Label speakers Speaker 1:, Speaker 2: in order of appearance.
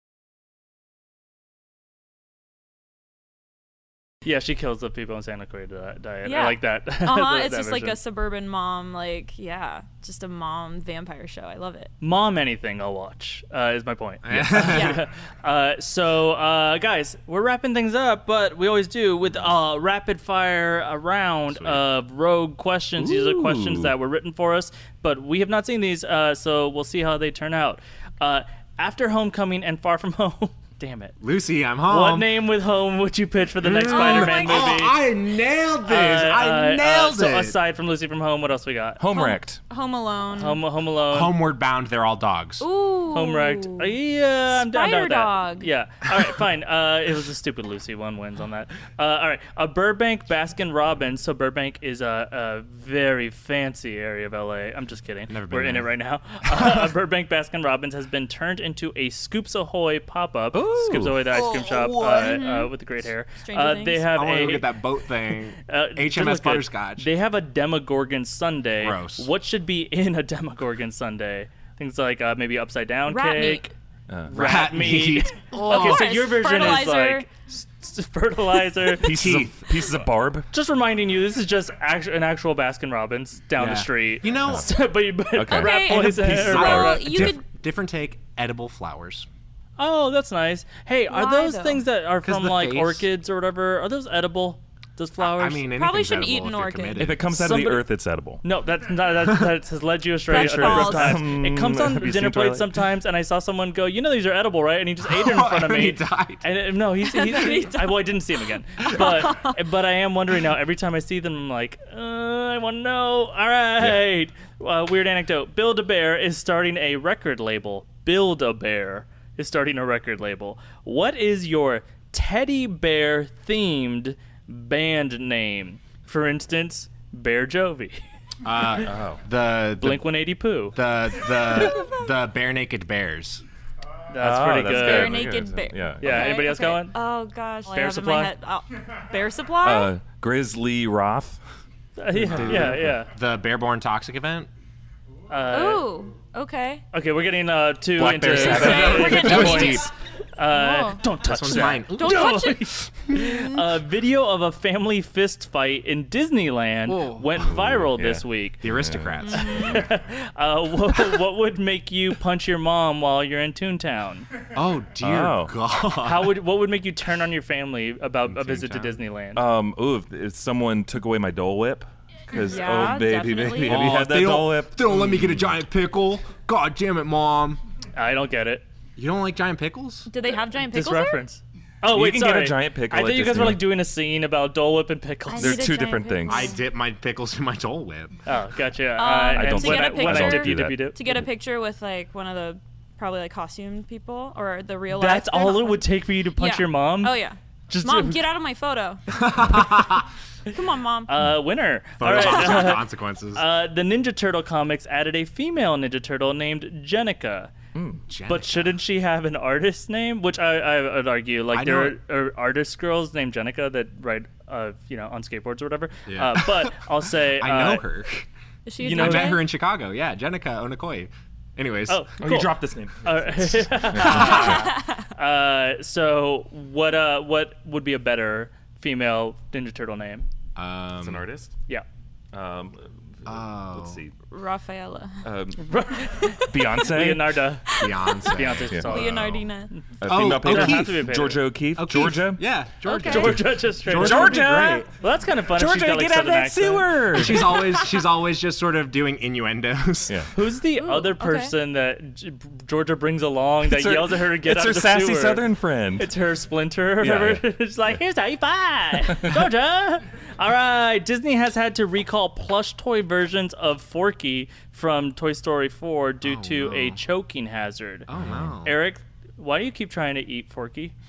Speaker 1: yeah, she kills the people in Santa Clarita Di- Diet. I
Speaker 2: Yeah.
Speaker 1: like that.
Speaker 2: Uh huh.
Speaker 1: that-
Speaker 2: it's
Speaker 1: that
Speaker 2: just like a
Speaker 1: version.
Speaker 2: suburban mom, like yeah, just a mom vampire show. I love it.
Speaker 1: mom anything I'll watch. Uh, is my point.
Speaker 2: Yeah.
Speaker 1: uh, so, uh, guys, we're wrapping things up, but we always do with uh, rapid fire a round of rogue questions. These are questions
Speaker 3: Ooh.
Speaker 1: that were written for us, but we have not seen these, uh, so we'll see how they turn out. Uh, after Homecoming and Far From Home, damn it.
Speaker 3: Lucy, I'm home.
Speaker 1: What name with home would you pitch for the next Spider-Man
Speaker 3: Um, oh,
Speaker 1: movie?
Speaker 3: I nailed this.
Speaker 1: Uh,
Speaker 3: I
Speaker 1: uh,
Speaker 3: nailed
Speaker 1: uh, so
Speaker 3: it.
Speaker 1: aside from Lucy from Home, what else we got?
Speaker 4: Home wrecked.
Speaker 2: Home Alone.
Speaker 1: Home, home Alone,
Speaker 3: Homeward bound, they're all dogs.
Speaker 2: Ooh.
Speaker 1: Home Wrecked. Uh, yeah, I'm down, down
Speaker 2: Spider
Speaker 1: with
Speaker 2: Dog.
Speaker 1: that. Yeah. All right, fine. Uh, it was a stupid Lucy. One wins on that. Uh, all right. A Burbank Baskin Robbins. So Burbank is a, a very fancy area of LA. I'm just kidding.
Speaker 3: Never been
Speaker 1: We're in it
Speaker 3: there.
Speaker 1: right now. Uh, a Burbank Baskin Robbins has been turned into a Scoops Ahoy pop up.
Speaker 4: Ooh.
Speaker 1: Scoops Ahoy, the ice cream shop uh, uh, with the great hair.
Speaker 2: Oh, Mm-hmm. Stranger
Speaker 1: Uh, they
Speaker 2: Things.
Speaker 1: have
Speaker 3: I want to
Speaker 1: a
Speaker 3: look at that boat thing.
Speaker 1: uh, it does look
Speaker 3: HMS
Speaker 1: good.
Speaker 3: Butterscotch.
Speaker 1: They have a Demogorgon Sunday.
Speaker 3: Gross.
Speaker 1: What should be in a Demogorgon Sunday? Things like uh, maybe upside down
Speaker 2: Rat
Speaker 1: cake,
Speaker 2: meat.
Speaker 1: rat,
Speaker 3: Rat
Speaker 1: meat.
Speaker 3: meat.
Speaker 1: okay, so
Speaker 2: course,
Speaker 1: your version is
Speaker 2: fertilizer.
Speaker 1: like s- s- fertilizer.
Speaker 4: Pieces
Speaker 3: Teeth.
Speaker 4: of pieces of barb.
Speaker 1: just reminding you, this is just act- an actual Baskin Robbins down
Speaker 3: Yeah.
Speaker 1: the street.
Speaker 3: You know-
Speaker 1: So- but, you- but rat
Speaker 4: Okay.
Speaker 2: Okay, and a
Speaker 1: poison.
Speaker 4: piece of
Speaker 1: or rat-
Speaker 4: barb.
Speaker 2: Well,
Speaker 1: rat-
Speaker 2: you
Speaker 3: Dif-
Speaker 2: could
Speaker 3: different take edible flowers.
Speaker 1: oh, that's nice. Hey, are
Speaker 2: Why,
Speaker 1: those
Speaker 2: though?
Speaker 1: things that are
Speaker 3: 'Cause
Speaker 1: from
Speaker 3: the
Speaker 1: like
Speaker 3: face-
Speaker 1: orchids or whatever? Are those edible? Does flowers?
Speaker 3: I mean,
Speaker 2: Probably
Speaker 3: anything's
Speaker 2: shouldn't eat
Speaker 3: edible
Speaker 2: an
Speaker 3: if you're
Speaker 2: orchid.
Speaker 3: committed.
Speaker 4: If it comes out of
Speaker 1: Somebody-
Speaker 4: the earth, it's edible.
Speaker 1: No, that, no, that, that has led you astray
Speaker 2: That's
Speaker 1: a number of
Speaker 2: false.
Speaker 1: times. It comes on
Speaker 4: Have you
Speaker 1: dinner
Speaker 4: seen
Speaker 1: plates
Speaker 4: Twilight?
Speaker 1: sometimes, and I saw someone go, "You know these are edible, right?" And he just ate it in front of
Speaker 3: And
Speaker 1: me.
Speaker 3: he died.
Speaker 1: And uh, no, he's, he's
Speaker 2: then he
Speaker 1: I, well, I didn't see him again. But but I am wondering now. Every time I see them, I'm like, uh, I want to know. All right. Uh, weird anecdote. Build a Bear is starting a record label. Build a Bear is starting a record label. What is your teddy bear themed band name? For instance, Bear Jovi,
Speaker 3: Uh, the, the
Speaker 1: Blink 180 Poo.
Speaker 3: the the the bare naked bears.
Speaker 1: That's
Speaker 4: Oh,
Speaker 1: pretty good.
Speaker 2: Bare
Speaker 4: Okay,
Speaker 2: naked
Speaker 4: so-
Speaker 2: bear.
Speaker 4: Yeah.
Speaker 1: Yeah. anybody else got one?
Speaker 2: Oh gosh. All I
Speaker 1: Bear
Speaker 2: have in my
Speaker 1: Supply?
Speaker 2: head- oh, bear supply.
Speaker 4: Uh, Grizzly Roth.
Speaker 1: Uh, yeah, yeah,
Speaker 3: The Bearborn Toxic event.
Speaker 1: yeah. Uh,
Speaker 2: Ooh. Okay.
Speaker 1: okay, we're getting uh, too
Speaker 3: Black
Speaker 1: into
Speaker 3: Bear Sabbath.
Speaker 2: We're getting
Speaker 3: That was
Speaker 2: into
Speaker 3: deep.
Speaker 2: it.
Speaker 1: Uh,
Speaker 2: Oh.
Speaker 1: Don't touch
Speaker 3: This one's
Speaker 1: that.
Speaker 3: mine.
Speaker 2: Don't touch it.
Speaker 1: A video of a family fist fight in Disneyland
Speaker 3: Whoa.
Speaker 1: went viral this
Speaker 4: yeah.
Speaker 1: week.
Speaker 3: The aristocrats.
Speaker 2: Mm.
Speaker 1: Uh, what, what would make you punch your mom while you're in Toontown?
Speaker 3: Oh dear
Speaker 4: Oh.
Speaker 3: God.
Speaker 1: How would what would make you turn on your family about a visit to
Speaker 3: Toontown?
Speaker 1: Disneyland?
Speaker 4: Um, ooh, if, if someone took away my Dole Whip. Because,
Speaker 2: Yeah,
Speaker 4: oh, baby,
Speaker 2: definitely.
Speaker 4: baby, have you
Speaker 3: Oh,
Speaker 4: had
Speaker 3: they
Speaker 4: that
Speaker 3: don't-
Speaker 4: Dole Whip?
Speaker 3: They don't let me get a giant pickle. God damn it, mom.
Speaker 1: I don't get it.
Speaker 3: You don't like giant pickles?
Speaker 2: Did they have giant
Speaker 1: This
Speaker 2: pickles there?
Speaker 1: reference. Oh wait,
Speaker 4: can get a
Speaker 1: sorry.
Speaker 4: giant pickle
Speaker 1: I
Speaker 4: at
Speaker 1: thought you guys were
Speaker 4: Disneyland.
Speaker 1: like doing a scene about Dole Whip and pickles.
Speaker 4: They're
Speaker 2: need a
Speaker 4: two
Speaker 2: giant
Speaker 4: different
Speaker 2: pickle.
Speaker 4: things.
Speaker 3: I dip my pickles in my Dole Whip.
Speaker 1: Oh, gotcha. Uh, I
Speaker 4: don't
Speaker 1: don't. When
Speaker 4: get
Speaker 1: I,
Speaker 4: a
Speaker 1: when I
Speaker 2: picture-
Speaker 1: dip you, dip you, dip.
Speaker 2: Um, To get a picture with like one of the probably like costume people or the real life.
Speaker 1: That's
Speaker 2: they're
Speaker 1: all
Speaker 2: not-
Speaker 1: it would take for you to punch
Speaker 2: Yeah.
Speaker 1: your mom.
Speaker 2: Oh yeah.
Speaker 1: Just
Speaker 2: Mom, get out of my photo. Come on, mom.
Speaker 1: Uh, winner. All right.
Speaker 3: Phototoxic consequences.
Speaker 1: Uh, the Ninja Turtle comics added a female Ninja Turtle named Jenica. But shouldn't she have an artist name? Which I, I would argue, like
Speaker 3: I
Speaker 1: there
Speaker 3: know-
Speaker 1: are, are artist girls named Jenica that ride, uh, you know, on skateboards or whatever.
Speaker 3: Yeah.
Speaker 1: Uh, but I'll say,
Speaker 3: I know
Speaker 1: uh,
Speaker 3: her.
Speaker 2: Is she a
Speaker 1: you know
Speaker 3: I
Speaker 2: DJ?
Speaker 3: met her in Chicago. Yeah, Jenica Onokoi. Anyways,
Speaker 1: Oh,
Speaker 4: Oh,
Speaker 1: cool.
Speaker 4: you dropped this name.
Speaker 1: Uh, so what? Uh, what would be a better female Ninja Turtle name?
Speaker 4: As an artist?
Speaker 1: Yeah.
Speaker 4: Um,
Speaker 3: oh,
Speaker 4: uh, Let's see.
Speaker 2: Rafaela.
Speaker 4: Um,
Speaker 1: Hey.
Speaker 4: Beyonce?
Speaker 1: Leonardo.
Speaker 3: Beyonce.
Speaker 1: Beyonce's
Speaker 4: Yeah.
Speaker 1: yeah.
Speaker 4: Wow.
Speaker 2: Leonardina.
Speaker 4: A
Speaker 3: Oh,
Speaker 4: female painter.
Speaker 1: O'Keefe. Doesn't have to be a painter.
Speaker 4: Georgia O'Keeffe.
Speaker 3: O'Keefe.
Speaker 4: Georgia.
Speaker 3: Yeah, Georgia.
Speaker 2: Okay.
Speaker 1: Georgia just straight.
Speaker 4: Georgia would be Georgia! great.
Speaker 1: Well, that's kind of fun. if she's got, like, Southern accent.
Speaker 3: She's always she's always just sort of doing innuendos.
Speaker 4: Yeah.
Speaker 1: Who's the other
Speaker 2: okay.
Speaker 1: person that G- Georgia brings along that
Speaker 4: It's her-
Speaker 1: yells at her to get
Speaker 4: it's
Speaker 1: out
Speaker 4: her
Speaker 1: of the
Speaker 4: sassy
Speaker 1: sewer?
Speaker 4: Southern friend.
Speaker 1: It's her splinter or
Speaker 4: Yeah,
Speaker 1: whatever.
Speaker 4: yeah.
Speaker 1: it's like, here's how you fight, Georgia. All right. Disney has had to recall plush toy versions of Forky from Toy Story 4 due
Speaker 4: Oh,
Speaker 1: to a choking hazard.
Speaker 3: Oh no.
Speaker 1: Eric, why do you keep trying to eat Forky?